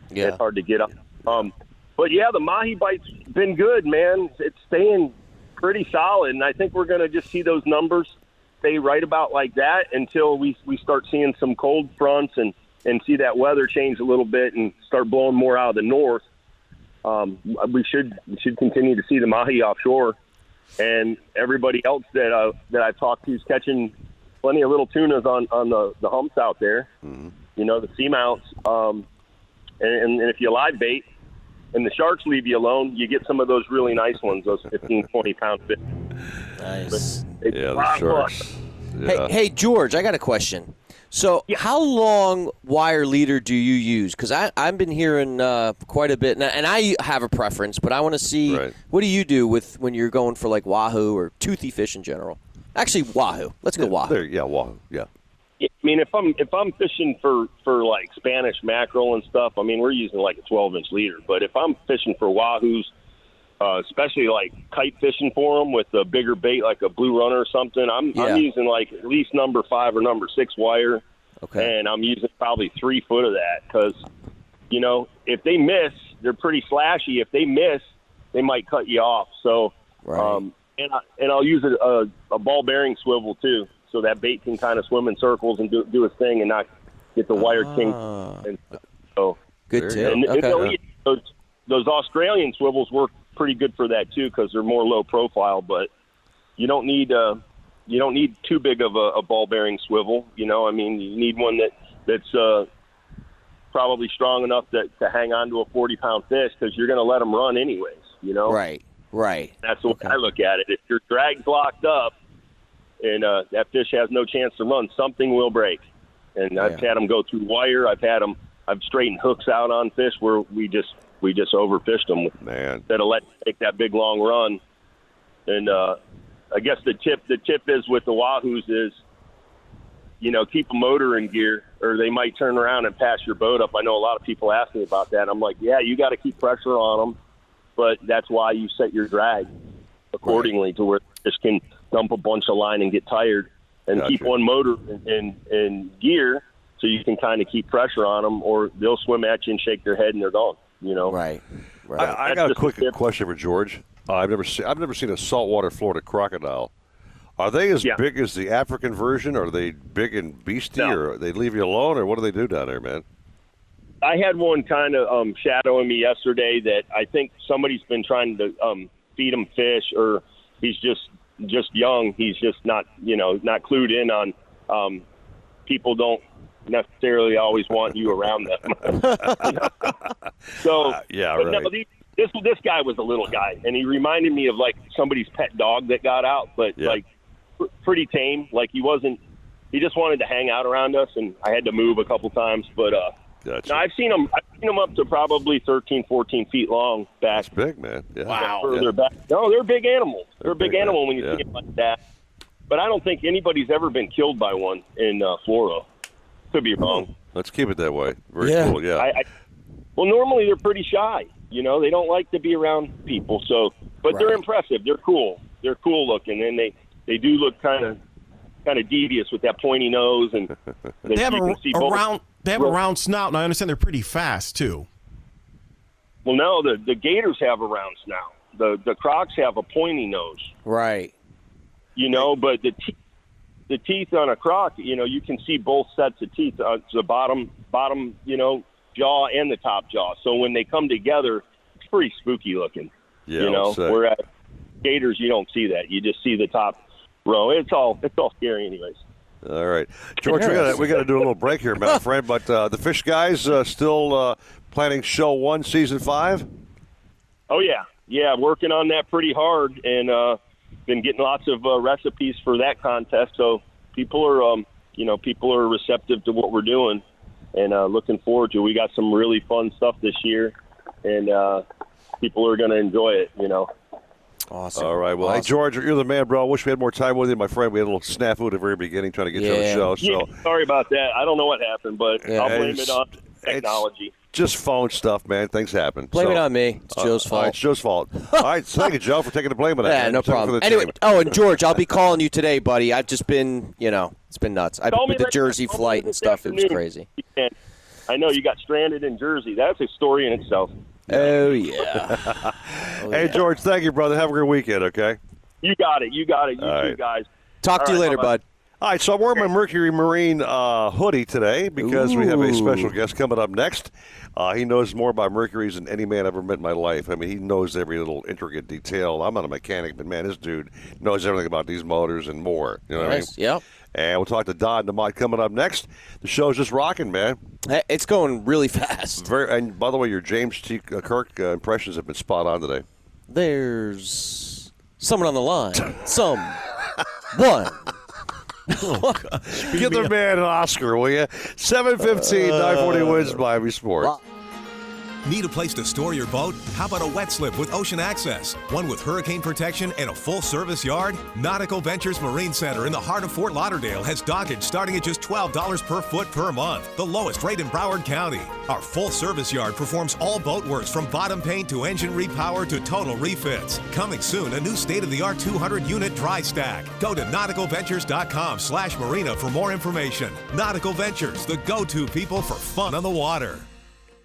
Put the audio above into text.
Yeah. it's hard to get up. Um, but yeah, the mahi bite's been good, man. It's staying pretty solid, and I think we're going to just see those numbers stay right about like that until we we start seeing some cold fronts and and see that weather change a little bit and start blowing more out of the north. Um, we should we should continue to see the mahi offshore, and everybody else that uh, that I talked to is catching plenty of little tunas on on the the humps out there. Mm-hmm. You know the seamounts, um, and, and if you live bait and the sharks leave you alone, you get some of those really nice ones, those 15, 20 pound fish. Nice. Yeah, the sharks. Hey, hey, George, I got a question. So, how long wire leader do you use? Because I've been hearing uh, quite a bit, and I, and I have a preference, but I want to see what do you do with when you're going for like wahoo or toothy fish in general. Actually, wahoo. Let's go wahoo. yeah, wahoo. Yeah. I mean, if I'm if I'm fishing for for like Spanish mackerel and stuff, I mean, we're using like a 12 inch leader. But if I'm fishing for wahoos, uh, especially like kite fishing for them with a bigger bait like a blue runner or something, I'm Yeah. I'm using like at least number five or number six wire. Okay. And I'm using probably three foot of that because, you know, if they miss, they're pretty slashy. If they miss, they might cut you off. So, um, and I, and I'll use a, a, a ball bearing swivel too, so that bait can kind of swim in circles and do, do its thing and not get the wire king. And so Good tip. And Okay. uh, they'll eat- those, those Australian swivels work pretty good for that too because they're more low profile, but you don't need uh, you don't need too big of a, a ball bearing swivel. You know, I mean, you need one that that's uh, probably strong enough that to hang on to a forty pound fish because you're going to let them run anyways. You know, Right. Right. That's the way I look at it. If your drag's locked up and uh, that fish has no chance to run, something will break. And I've Yeah. had them go through wire. I've had them. I've straightened hooks out on fish where we just we just overfished them. Man, instead of let take that big long run. And uh, I guess the tip the tip is with the wahoos is, you know, keep a motor in gear, or they might turn around and pass your boat up. I know a lot of people ask me about that. I'm like, yeah, you got to keep pressure on them but that's why you set your drag accordingly to where this can dump a bunch of line and get tired and keep one motor in, in, in gear so you can kind of keep pressure on them or they'll swim at you and shake their head and they're gone you know right I, I got a quick question for George. Uh, I've never seen I've never seen a saltwater Florida crocodile. Are they as big as the African version? Are they big and beasty, or they leave you alone, or what do they do down there, man? I had one kind of um, shadowing me yesterday that I think somebody's been trying to um, feed him fish, or he's just just young. He's just not you know not clued in on um, people don't necessarily always want you around them. so Uh, yeah, but right. no, these- this this guy was a little guy, and he reminded me of like somebody's pet dog that got out, but like pr- pretty tame. Like he wasn't. He just wanted to hang out around us, and I had to move a couple times. But uh, no, I've seen him. I've seen him up to probably 13, 14 feet long back. That's big, man. Yeah. Wow. Yeah. Further back. No, they're big animals. They're, a big, big, animal man. when you Yeah. see them like that. But I don't think anybody's ever been killed by one in uh, Florida. Could be wrong. Hmm. Let's keep it that way. Very Yeah. cool. Yeah. I, I, well, normally they're pretty shy. You know, they don't like to be around people. So, but they're impressive. They're cool. They're cool looking, and they they do look kind of kind of devious with that pointy nose, and They have you a, can see a both- round. They have a Well, round snout, and I understand they're pretty fast too. Well, no, the the gators have a round snout. The the crocs have a pointy nose. Right. you know. But the te- the teeth on a croc, you know, you can see both sets of teeth, uh, the bottom bottom, you know, jaw and the top jaw. So when they come together, it's pretty spooky looking. Yeah, you I'll know, say. whereas gators, you don't see that. You just see the top row. It's all it's all scary, anyways. All right, George, we got we got to do a little break here, my friend. But uh, the fish guys uh, still uh, planning show one, season five. Oh yeah, yeah, working on that pretty hard, and uh, been getting lots of uh, recipes for that contest. So people are, um, you know, people are receptive to what we're doing, and uh, looking forward to. it. We got some really fun stuff this year, and uh, people are going to enjoy it. You know. Awesome. All right. Well, hey, Awesome. George, you're the man, bro. I wish we had more time with you, my friend. We had a little snafu at the very beginning trying to get you on the show. So Yeah, sorry about that. I don't know what happened, but Yeah, I'll blame it's- it on technology. just phone stuff, man. Things happen. Blame So, uh, it on me. It's Joe's all right, fault. it's Joe's fault. All right. so Thank you, Joe, for taking the blame on that. Yeah, no Took it for problem. the Anyway, team. oh, and George, I'll be calling you today, buddy. I've just been, you know, it's been nuts. I've Call been me with the right- Jersey call me flight and this stuff. It was afternoon. crazy. And I know you got stranded in Jersey. That's a story in itself. Oh yeah. hey, George, thank you, brother. Have a great weekend. Okay. You got it. You got it. You All two right. guys. Talk to All you right, later, bye-bye. bud. All right, so I'm wearing my Mercury Marine uh, hoodie today because we have a Ooh. special guest coming up next. Uh, he knows more about Mercuries than any man I've ever met in my life. I mean, he knows every little intricate detail. I'm not a mechanic, but man, this dude knows everything about these motors and more. You know what I mean? Nice, yeah. And we'll talk to Don DeMott coming up next. The show's just rocking, man. It's going really fast. Very, and by the way, your James T. Kirk uh, impressions have been spot on today. There's someone on the line. Some one. Oh, Give Uh, the man an Oscar, will you? 715, 940 wins Miami Sports. Need a place to store your boat? How about a wet slip with ocean access? One with hurricane protection and a full service yard? Nautical Ventures Marine Center in the heart of Fort Lauderdale has dockage starting at just $12 per foot per month, the lowest rate in Broward County. Our full service yard performs all boat works from bottom paint to engine repower to total refits. Coming soon, a new state of the art 200 unit dry stack. Go to nauticalventures.com slash marina for more information. Nautical Ventures, the go to people for fun on the water.